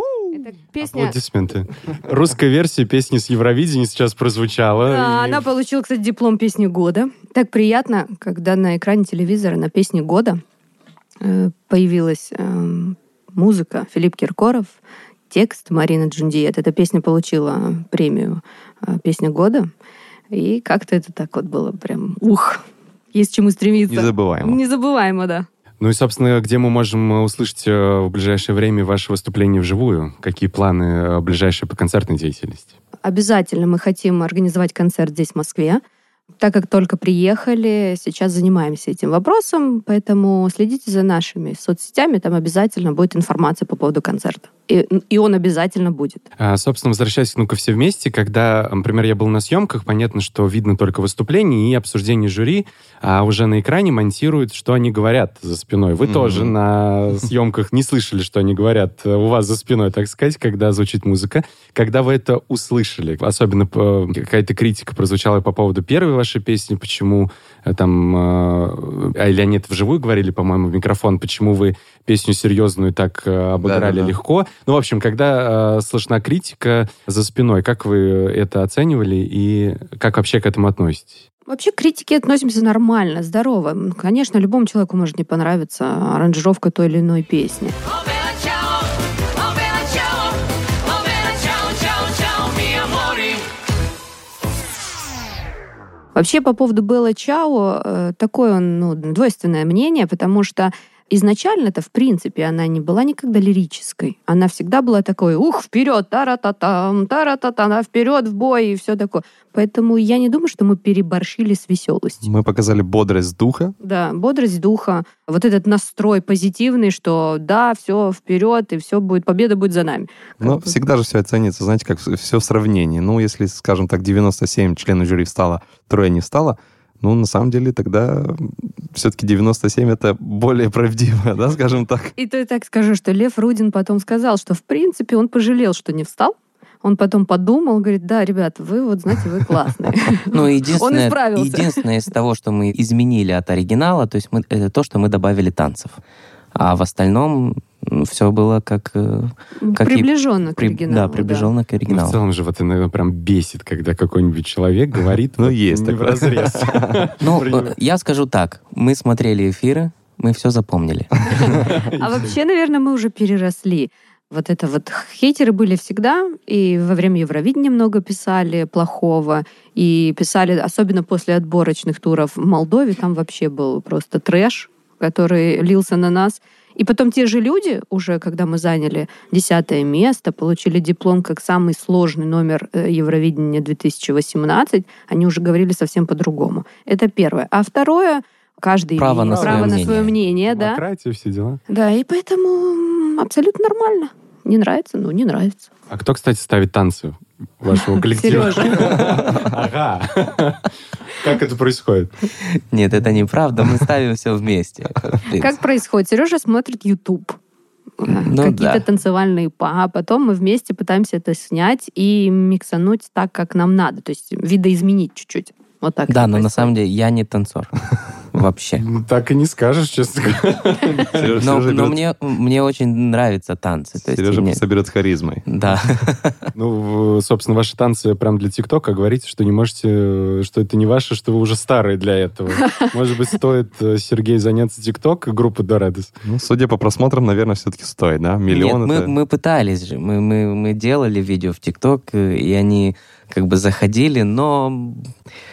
Это песня... Аплодисменты. Русская версия песни с Евровидения сейчас прозвучала. Да, и- она получила, кстати, диплом песни года. Так приятно, когда на экране телевизора на песне года э, появилась эм, музыка Филипп Киркоров, текст Марина Джундиет. Эта песня получила премию э, «Песня года». И как-то это так вот было прям, ух, есть чему стремиться. Незабываемо. Незабываемо, да. Ну и, собственно, где мы можем э, услышать э, в ближайшее время ваше выступление вживую? Какие планы э, ближайшие по концертной деятельности? Обязательно мы хотим организовать концерт здесь, в Москве. Так как только приехали, сейчас занимаемся этим вопросом, поэтому следите за нашими соцсетями, там обязательно будет информация по поводу концерта. И, и он обязательно будет. А, собственно, возвращаясь к «Ну-ка все вместе», когда, например, я был на съемках, понятно, что видно только выступление и обсуждение жюри, а уже на экране монтируют, что они говорят за спиной. Вы Мгм. тоже на съемках не слышали, что они говорят э, у вас за спиной, так сказать, когда звучит музыка. Когда вы это услышали, особенно э, какая-то критика прозвучала по поводу первой вашей песни, почему там, э, а или они это вживую говорили, по-моему, в микрофон, почему вы песню серьезную так э, обыграли Да-да-да. легко. Ну, в общем, когда э, слышна критика за спиной, как вы это оценивали и как вообще к этому относитесь? Вообще к критике относимся нормально, здорово. Конечно, любому человеку может не понравиться аранжировка той или иной песни. Oh, Вообще, по поводу Белла Чао, э, такое ну, двойственное мнение, потому что изначально-то, в принципе, она не была никогда лирической. Она всегда была такой, ух, вперед, тара-та-там, тара-та-та, вперед в бой и все такое. Поэтому я не думаю, что мы переборщили с веселостью. Мы показали бодрость духа. Да, бодрость духа, вот этот настрой позитивный, что да, все вперед, и все будет, победа будет за нами. Как Но бы- всегда же все оценится, знаете, как все в сравнении. Ну, если, скажем так, 97 членов жюри встало, трое не встало, ну, на самом деле, тогда все-таки 97 это более правдиво, да, скажем так. И то я так скажу, что Лев Рудин потом сказал, что в принципе он пожалел, что не встал. Он потом подумал, говорит, да, ребят, вы вот, знаете, вы классные. Ну, единственное, исправился. единственное из того, что мы изменили от оригинала, то есть мы, это то, что мы добавили танцев. А в остальном все было как... э, как и Приближенно к при- оригиналу. да, приближенно к Ну, в оригиналу. целом же вот иногда прям бесит, когда какой-нибудь человек говорит Ну, есть не такое. вразрез. Ну, э, я скажу так. Мы смотрели эфиры, мы все запомнили. А вообще, наверное, мы уже переросли. Вот это вот хейтеры были всегда, и во время Евровидения много писали плохого, и писали, особенно после отборочных туров в Молдове, там вообще был просто трэш, который лился на нас. И потом те же люди, уже когда мы заняли десятое место, получили диплом как самый сложный номер э, Евровидения 2018, они уже говорили совсем по-другому. Это первое. А второе, каждый Право имеет на право свое на свое мнение, да. Демократия, все дела. Да, и поэтому абсолютно нормально. Не нравится, ну не нравится. А кто, кстати, ставит танцы вашего коллектива? Ага. Как это происходит? Нет, это неправда, мы ставим все вместе. Как происходит? Сережа смотрит YouTube. Ну Какие-то да. танцевальные па, а потом мы вместе пытаемся это снять и миксануть так, как нам надо. То есть видоизменить чуть-чуть. Вот так. Да, но на происходит. самом деле я не танцор. Вообще. Ну, Так и не скажешь, честно говоря. Но, мне, мне очень нравятся танцы. То есть Сережа мне- соберет харизмой. Да. Ну, собственно, ваши танцы прям для ТикТока. Говорите, что не можете, что это не ваше, что вы уже старые для этого. Может быть, стоит, э, Сергей, заняться ТикТок и группы Доредес? Ну, судя по просмотрам, наверное, все-таки стоит, да? Миллион Нет, это... мы пытались же. Мы, мы, мы делали видео в ТикТок, э, и они как бы заходили, но